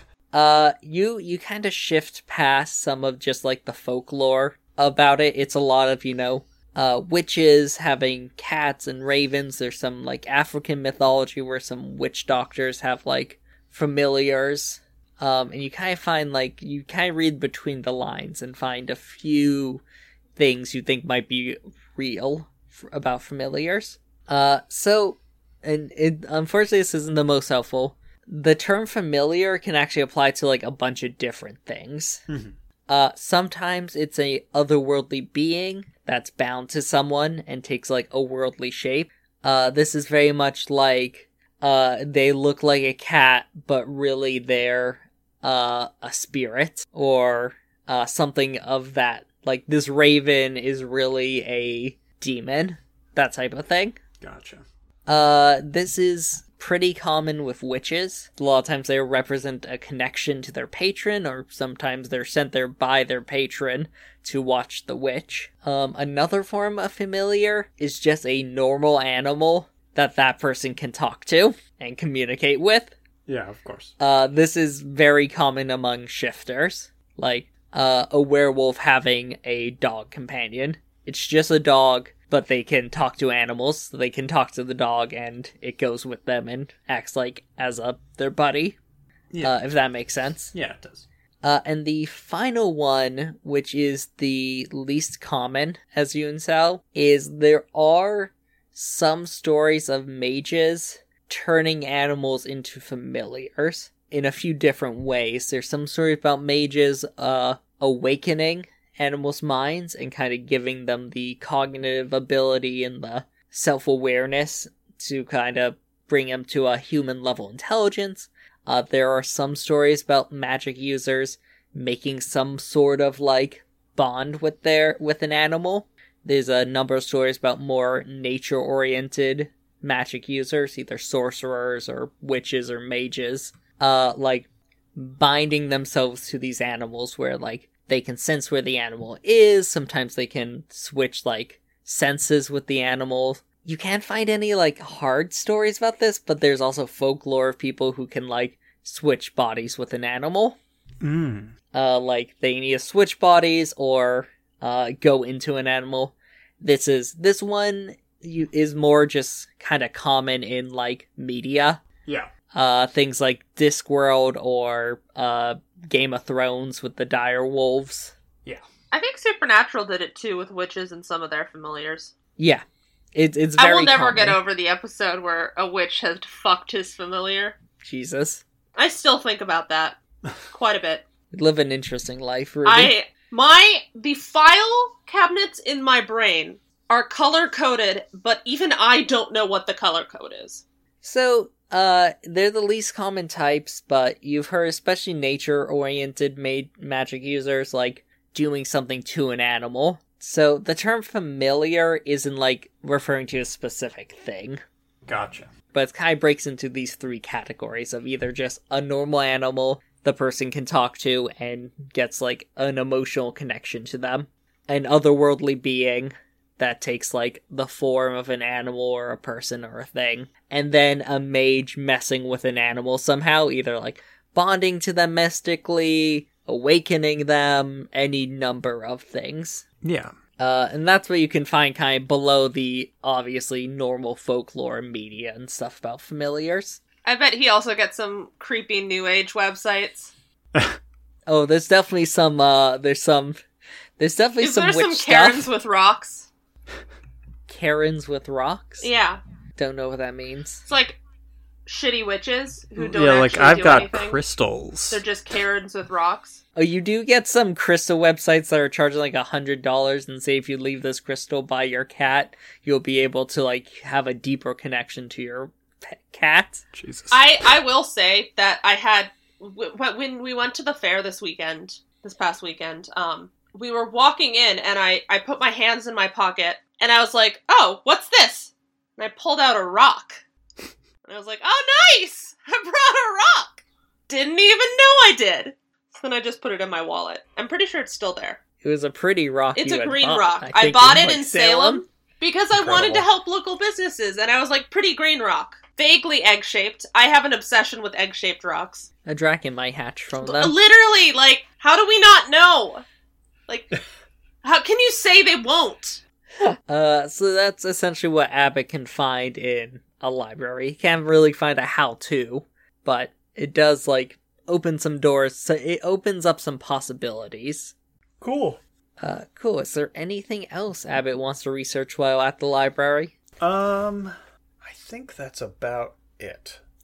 uh, you you kind of shift past some of just like the folklore about it. It's a lot of you know, uh, witches having cats and ravens. There's some like African mythology where some witch doctors have like familiars. Um, and you kind of find like you kind of read between the lines and find a few things you think might be real f- about familiars. Uh, so, and it, unfortunately, this isn't the most helpful the term familiar can actually apply to like a bunch of different things. Mhm. Uh, sometimes it's a otherworldly being that's bound to someone and takes like a worldly shape. Uh, this is very much like uh, they look like a cat, but really they're uh, a spirit or uh, something of that. Like this raven is really a demon, that type of thing. gotcha. Uh, this is pretty common with witches. A lot of times they represent a connection to their patron, or sometimes they're sent there by their patron to watch the witch. Um, another form of familiar is just a normal animal that that person can talk to and communicate with. Yeah, of course. Uh, this is very common among shifters, like uh, a werewolf having a dog companion. It's just a dog, but they can talk to animals. So they can talk to the dog, and it goes with them and acts like as a their buddy. Yeah. Uh, if that makes sense. Yeah, it does. Uh, and the final one, which is the least common, as you can tell, is there are some stories of mages turning animals into familiars in a few different ways. There's some stories about mages uh, awakening animals' minds and kind of giving them the cognitive ability and the self awareness to kind of bring him to a human level intelligence. Uh, there are some stories about magic users making some sort of like bond with their with an animal. There's a number of stories about more nature oriented magic users, either sorcerers or witches or mages, uh, like binding themselves to these animals where like they can sense where the animal is. Sometimes they can switch like senses with the animal. You can't find any like hard stories about this, but there's also folklore of people who can like switch bodies with an animal. Mm. Uh, like they need to switch bodies or uh, go into an animal. This is this one you, is more just kind of common in like media. Yeah. Uh, things like Discworld or uh, Game of Thrones with the dire wolves. I think Supernatural did it too with witches and some of their familiars. Yeah, it, it's very. I will never get common. over the episode where a witch has fucked his familiar. Jesus. I still think about that quite a bit. You live an interesting life, Ruby. I my the file cabinets in my brain are color coded, but even I don't know what the color code is. So, uh, they're the least common types, but you've heard especially nature-oriented made magic users like doing something to an animal. So the term familiar isn't like referring to a specific thing, Gotcha. but it kind of breaks into these three categories of either just a normal animal the person can talk to and gets like an emotional connection to them, an otherworldly being that takes like the form of an animal or a person or a thing, and then a mage messing with an animal somehow, either like bonding to them mystically, awakening them, any number of things. Yeah. Uh, and that's what you can find kind of below the obviously normal folklore and media and stuff about familiars. I bet he also gets some creepy new age websites. Oh, there's definitely some. Uh, there's some. There's definitely Is some there witch some stuff. Karens with rocks? Karens with rocks. Yeah, Don't know what that means. it's like shitty witches who don't. Mm, Yeah, like actually I've do got anything. crystals. They're just Karens with rocks. Oh, you do get some crystal websites that are charging like a hundred dollars and say if you leave this crystal by your cat, you'll be able to like have a deeper connection to your pet cat. Jesus. I I will say that I had wh- wh- when we went to the fair this weekend, this past weekend. Um, we were walking in, and I I put my hands in my pocket, and I was like, "Oh, what's this?" And I pulled out a rock, and I was like, "Oh, nice! I brought a rock." Didn't even know I did. So then I just put it in my wallet. I'm pretty sure it's still there. It was a pretty rock. It's you a had green bought, rock. I, think, bought it like, in Salem, because I wanted to Incredible. help local businesses, and I was like, pretty green rock. Vaguely egg shaped. I have an obsession with egg shaped rocks. A dragon might hatch from L- them. Literally, like, how do we not know? Like, how can you say they won't? Uh, so that's essentially what Abbott can find in a library. He can't really find a how to, but it does like open some doors. So it opens up some possibilities. cool. Uh, cool. Is there anything else Abbott wants to research while at the library? Um, I think that's about it.